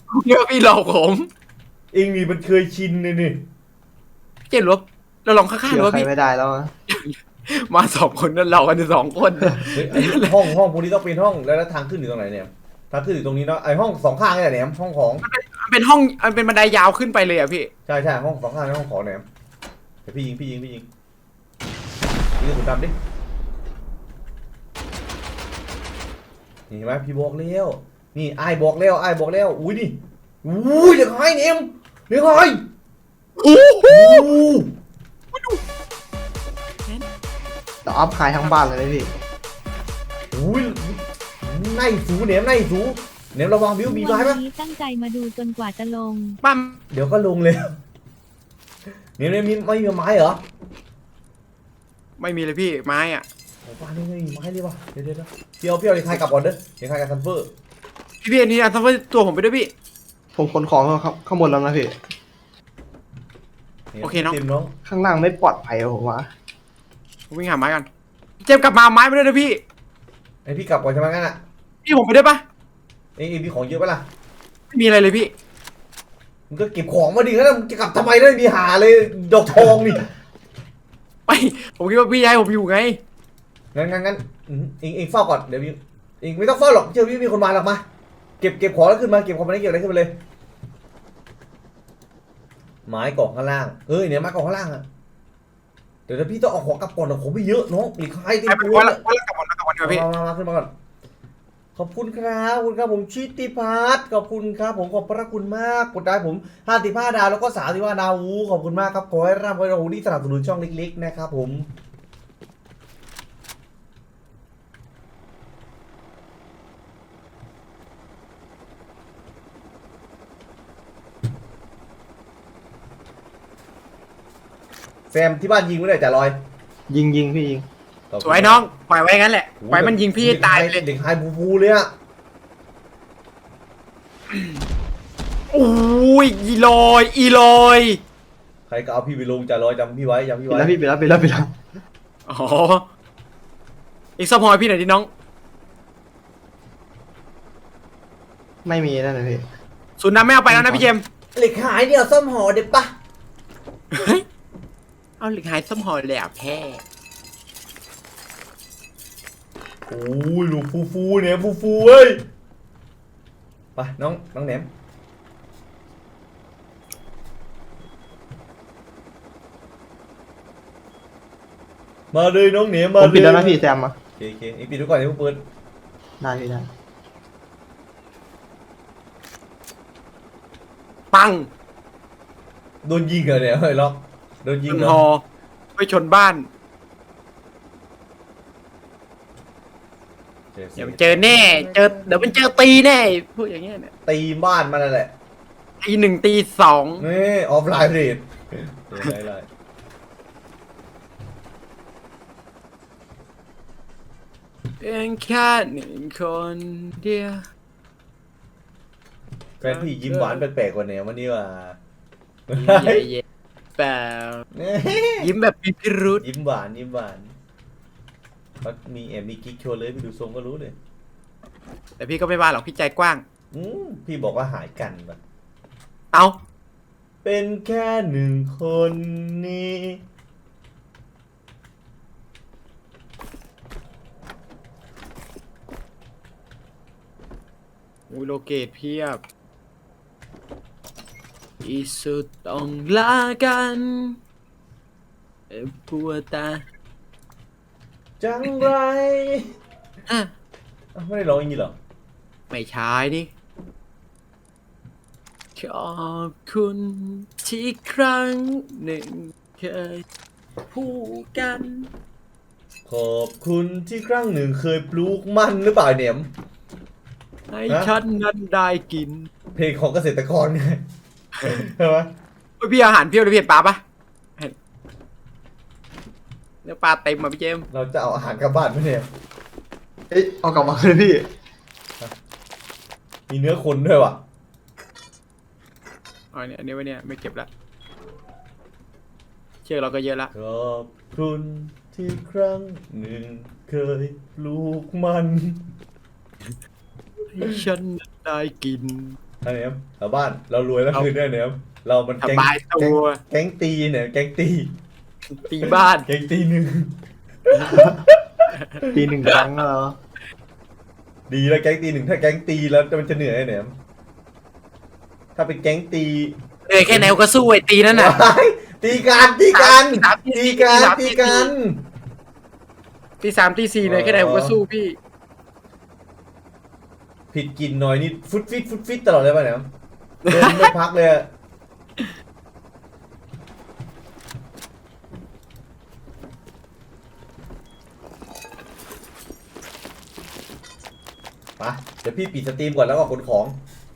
เยอะพี่หลอกผมเองนี่มันเคยชินเลยนี่พี่เจนรู้ว่าเราลองข้างๆเกี่ดูยวว่าใครพี่ ไม่ได้แล้วอะ มาสองคนนั่นเรากันอยู่สองคนเฮ้ยอันนี้ห้องห้องพวกนี้ต้องเป็นห้องแล้วแล้วทางขึ้นอยู่ตรงไหนเนี่ยทางขึ้นอยู่ตรงนี้เนาะไอห้องสองข้างนี่แหละแหนมห้องของมันเป็นห้องมันเป็นบันไดยาวขึ้นไปเลยอะพี่ใช่ใช่ห้องสองข้างนี่ห้องของแหนมเดี๋ยวพี่ยิงพี่ยิงพี่ยิงยิงกระสุนดำดินี่เห็นไหมพี่บอกแล้วนี่ไอ้ายบอกแล้วไอ้ายบอกแล้วอุ้ยนี่อุ้ยเด็กไอ้เนมเด็กไอ้โอ้โห อู้ แต่อัพไฮทั้งบ้านเลยไหมพี่อุ้ยในสูเนมในสูเนมระวังบิวมีไม้ปะวันนี้ตั้งใจมาดูจนกว่าจะลง ปั้มเดี๋ยวก็ลงเลยเนมเนมมีไม่มีไม้เหรอไม่มีเลยพี่ไม้อะโอ้บ้านนี่ไม่มีไม้เลยวะเดี๋ยวเดี๋ยวเดี๋ยวเดี๋ยวพี่เอาเด็กไทยกลับก่อนเด้อเด็กไทยกับซันเฟอร์พี่พี่อันนี้อันซัมเฟอร์ตัวผมไปด้วยพี่ ผมขนของข้างข้างบนแล้วนะพี่ โอเคน้องเต็มน้องข้างล่างไม่ปลอดภัยอะผมว่าผม วิ่งหาไม้กัน เจมส์กลับมาเอาไม้ไปด้วยนะพี่ ไอพี่กลับก่อนใช่ไหมงั้นอะพี่ผมไปด้วยปะเองเองมีของเยอะปะล่ะไม่มีอะไรเลยพี่ มึงก็เก็บของมาดิงั้นมึงจะกลับทำไมได้มีหาเลยดอกทองนี่ไม่ผมคิดว่าพี่ย้ายผมอยู่ไง งั้นงั้นงั้นอืมเองเองเฝ้าก่อนเดี๋ยวพี่เองไม่ต้องเฝ้าหรอกเชื่อพี่มีคนมาหรอกมาเก็บเก็บของแล้วขึ้นมาเก็บของมาได้เก็บอะไรขึ้นมาเลย ไม้กล่องข้างล่างเอ้ยเนี่ยไม้กล่องข้างล่างอะ เดี๋ยวถ้าพี่ต้องเอาของกลับก่อนนะของไม่เยอะน้องหลีกใครเต็มไปเป็นตัววันเลละยวันละกลับวันละกลับวันเดียวพี่ มามามาขึ้นมาก่อน ขอบคุณครับขอบคุณครับผมชิติพัฒน์ขอบคุณครับ ผมขอบพระคุณมากกดได้ผมห้าสิบห้าดาวแล้วก็สามสิบห้าดาววูขอบคุณมากครับขอให้ร่ำขอให้รวยที่สนับสนุนช่องเล็กๆนะครับผม แซมที่บ้านยิงไม่ได้จ่าลอยยิงยิงพี่ยิงขบคุณสวยน้องปล่อยไว้งั้นแหละปล่อยมันยิงพี่ให้ตายไปเลยเด็กไฮบูบูเลยอะโอ้ยอีลอยอีลอยใครก็เอาพี่ไปลงจ่าลอยจำพี่ไว้จำพี่ปิดไว้แล้วพี่ปิดแล้วปิดแล้วปิดแล้วอ๋ออีกซัพพอร์ตพี่หน่อยดิน้อง ไม่มีนั่นนะพี่ ศูนย์น้ำไม่เอาไปแล้วนะพี่เจมส์เหล็กหายเดี๋ยวซ่อมหอเด็ดปะเฮ้ย เอาเหล็กหายซัพพอร์ตแล้วแพ้โอ้ยลูกฟูฟูๆเนี่ยฟูฟูๆเว้ยไปน้องน้องแหนมมาเลยน้องแหนมผมามเลยปิดแล้วนะพี่แซมมาโอเคโอเคเอ็งปิดไว้ก่อนเดี๋ยวกูเปิดได้พี่ได้ปัง โดนยิงเหรอเนี่ยเฮ้ยล็อกโดนยิงยิงเหรฮออไปชนบ้านเจ็บสิเดี๋ยวมันเจอแน่ เจอเดี๋ยวมันเจอตีแน่พูดอย่างเงี้ยเนี่ยตีบ้านมันนั่นแหละตีหนึ่งตีสองนี่ออฟไลน์เรทไลน์ไลน์เพียงแค่หนึ่งคนเดียวแฟนพี่ยิ้มหวานแปลกๆกว่าแนววันนี้ว่ะใหญ่เย็น เปล่า ยิ้มแบบมีพิรุษยิ้มหวานยิ้มหวานเขามีแอบมีกิ๊กโชว์เลยไปดูทรงก็รู้เลยแต่พี่ก็ไม่ว่าหรอกพี่ใจกว้าง อืมพี่บอกว่าหายกันปะเอาเป็นแค่หนึ่งคนนี้อุยโลเกตเพียบ อีสุดต้องลากันเอ้ยพัวตาจังไรอะอ้าวไม่ได้ร้องอย่างนี้เหรอไม่ใช่นี่ขอบคุณที่ครั้งหนึ่งเคยพูดกัน ขอบคุณที่ครั้งหนึ่งเคยปลูกมันหรือเปล่าเนี่ยมให้ฮะฉันนั้นได้กิน เพลงของเกษตรกรไง ใช่ไหมเฮ้ยพี่อาหารเพี้ยวเลยพี่เห็นปลาปะเห็นเนื้อปลาเต็มอะพี่เจมส์เราจะเอาอาหารกลับบ้านไหมเนี่ยเอ้ยเอากลับมาเลยพี่ มีเนื้อคนด้วยว่ะเอเอาเนี่ยอันนี้ไว้เนี่ยไม่เก็บละเชือกเราก็เยอะละขอบคุณที่ครั้งหนึ่งเคยปลูกมัน ให้ฉันได้กิน อันเนี้ยเราบ้านเรารวยแล้วเอาคืนได้เนี่ยเรามันสแก๊งบายตัวแก๊งตีเนี่ยแก๊งตีตีบ้านแก๊งตีหนึ่งตีหนึ่งครั้งแล้วเหรอดีแล้วแก๊งตีหนึ่งถ้าแก๊งตีแล้วมันจะเหนื่อยเนี่ยถ้าเป็นแก๊งตีเหนื่อยแค่ไหนก็สู้ไอ้ตีนั่นน่ะว้ายตีกันตีกันสามตีตีสี่กันสามตีตีกันตีสามตีสี่เลยแค่ไหนผมก็สู้พี่ ผิดกินหน่อยนี่ฟุตฟิตฟุตฟิตตลอดเลยป่ะเนี่ยเดินไม่พักเลยอะไปเดี๋ยวพี่ปิดสตรีมก่อนแล้วก็ขนของ